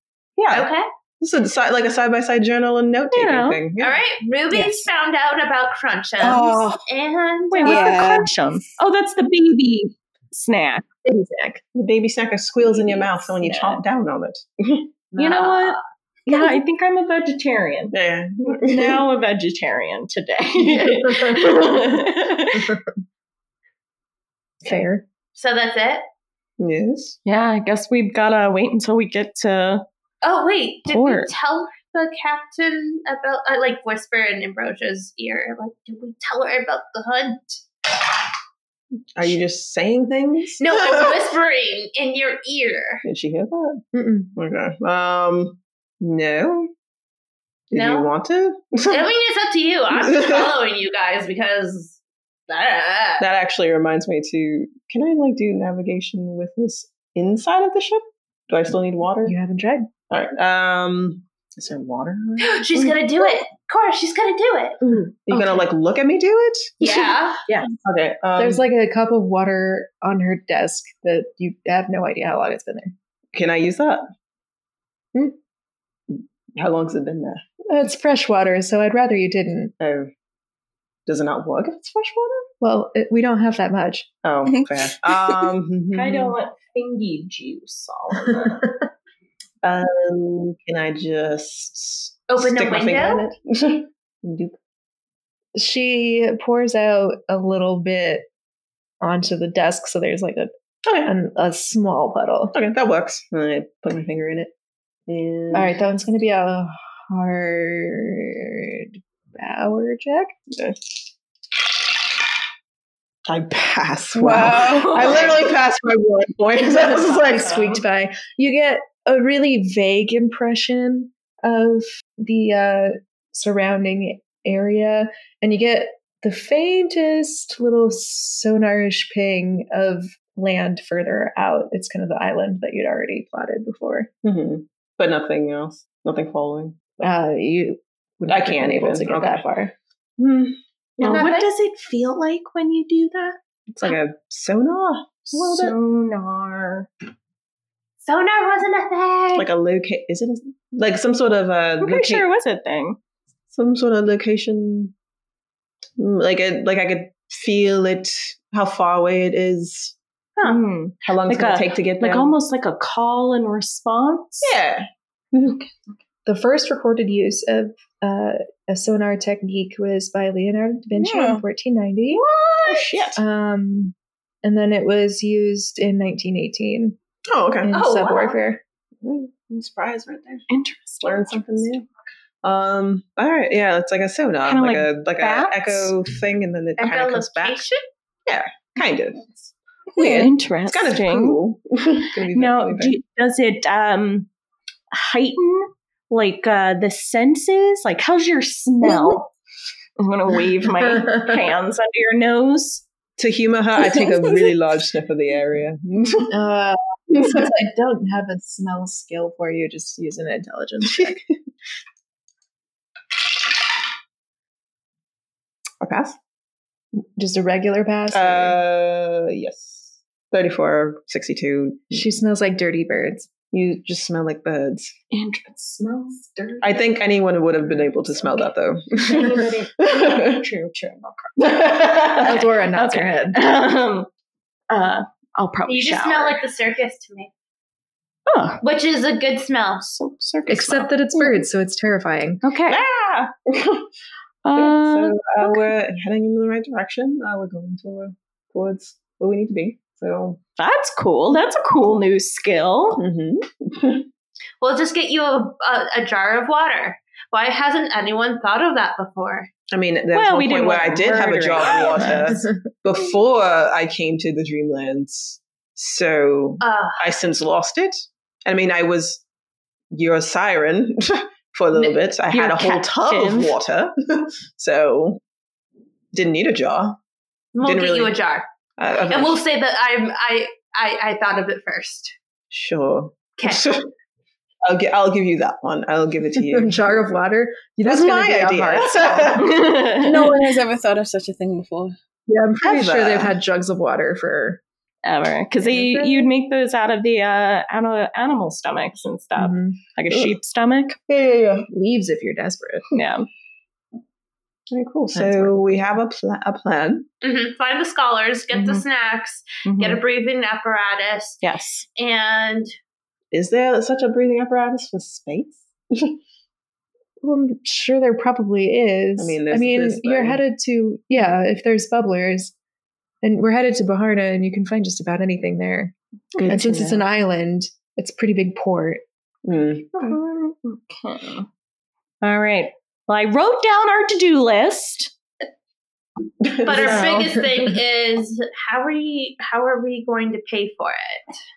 Yeah. Okay. This is a, si- like a side by side journal and note taking You know. thing. Yeah. All right. Ruby's Yes. found out about Crunchums. Oh. And Wait, what's Yeah. the crunchum? Oh, that's the baby snack. Baby snack. The baby snacker squeals in your mouth when you Yeah. chomp down on it. You know what? Yeah, I think I'm a vegetarian. Yeah. Now a vegetarian today. Fair. So that's it? yes. yeah, I guess we've gotta wait until we get to Oh, wait. Did Poor. we tell the captain about, I like whisper in Ambrosia's ear, like, did we tell her about the hunt? Are you just saying things? No, I'm whispering in your ear. Did she hear that? Mm-mm. Okay. Um. No. Did No? you want to? I mean, it's up to you. I'm just following you guys because. Ah. That actually reminds me to can I like do navigation with this inside of the ship? Do I still need water? You haven't tried. All right. Um is there water? Are she's gonna do it. Cora, she's gonna do it. you gonna like look at me do it? Yeah. Okay. Um, There's like a cup of water on her desk that you have no idea how long it's been there. can I use that? Hmm. How long's it been there? Uh, It's fresh water, so I'd rather you didn't. Oh. Does it not work if it's fresh water? Well, it, we don't have that much. Mm-hmm. Oh, fair. Um, I don't want fingy juice all over. Um, can I just Open the stick my finger window? in it? Doop. She pours out a little bit onto the desk, so there's like a okay. an, a small puddle. Okay, that works. And I put my finger in it. And All right, that one's going to be a hard power check. I pass. Wow. I literally passed my one point. I was just I like, squeaked by. You get a really vague impression of the uh, surrounding area, and you get the faintest little sonarish ping of land further out. It's kind of the island that you'd already plotted before. hmm But nothing else. Nothing following. Uh, you would not I have been can't able even. to get Okay. that far. Hmm. Now, Not what that- does it feel like when you do that? It's like a sonar. A little bit. Sonar. Sonar wasn't a thing. Like a locate. Is it a- like some sort of a I'm pretty locate? sure it was a thing. Some sort of location. Mm, Like it. Like I could feel it. How far away it is. Huh. Hmm. How long it's Like gonna a- take to get there. Like almost like a call and response. Yeah. The first recorded use of uh, a sonar technique was by Leonardo da Vinci Yeah. in 1490. Oh shit. Um, and then it was used in 1918 Oh okay. Uh-huh. in Oh, sub wow. warfare. Mm, I'm surprised right there. Interesting. Learn something new. Um. All right. Yeah. It's like a sonar, Kinda like, like a like bats? a echo thing, and then it kind of comes back. Echolocation? Kind of. Weird. Weird. Interesting. It's kind of cool. It's gonna be Now, very- do, does it um, heighten like uh, the senses? Like, how's your smell? I'm gonna wave my hands under your nose. to humor her, I take a really large sniff of the area. Uh, since I don't have a smell skill for you, just use an intelligence check. I pass. just a regular pass. or- Uh, yes. 34, 62. she smells like dirty birds. You just smell like birds. And it smells dirty. I think anyone would have been able to smell that though. true, true. Ah! Eldora nods her head. Um, uh, I'll probably You shower. just smell like the circus to me, oh, which is a good smell. so circus. Except that it's birds, so it's terrifying. smell. okay. yeah. Uh, so uh, we're heading in the right direction. Uh, we're going to, towards where we need to be. So, that's cool. That's a cool new skill. mhm. We'll just get you a, a, a jar of water. Why hasn't anyone thought of that before? I mean, there's Well, one we point didn't where want I did have a jar of murder. water before I came to the Dreamlands. So Uh, I since lost it. I mean, I was your siren for a little bit. I had Your a whole tub captive. of water, so didn't need a jar. we'll Didn't get you really- a jar, I, I'm and not we'll say that I'm I I, I thought of it first. sure. Okay. I'll gi- I'll give you that one. I'll give it to you. jar of water. That's gonna my be a idea. hard No one has ever thought of such a thing before. Yeah, I'm pretty sure Ever. they've had jugs of water for. ever because Ever. you'd make those out of the uh, animal, animal stomachs and stuff, Mhm. like a Ugh. sheep stomach. yeah, yeah, yeah. leaves if you're desperate. Yeah. Very cool. That's So we have a, pl- a plan. hmm Find the scholars, get Mm-hmm. the Mhm. snacks, Mhm. get a breathing apparatus, yes. and Is there such a breathing apparatus for space? Well, I'm sure there probably is. I mean, I there's mean, this you're thing. headed to yeah. If there's bubblers, and we're headed to Baharna, and you can find just about anything there. Good and to since it's know. an island, it's a pretty big port. Mm. Okay. All right. Well, I wrote down our to do list. but No. our biggest thing is how are we how are we going to pay for it?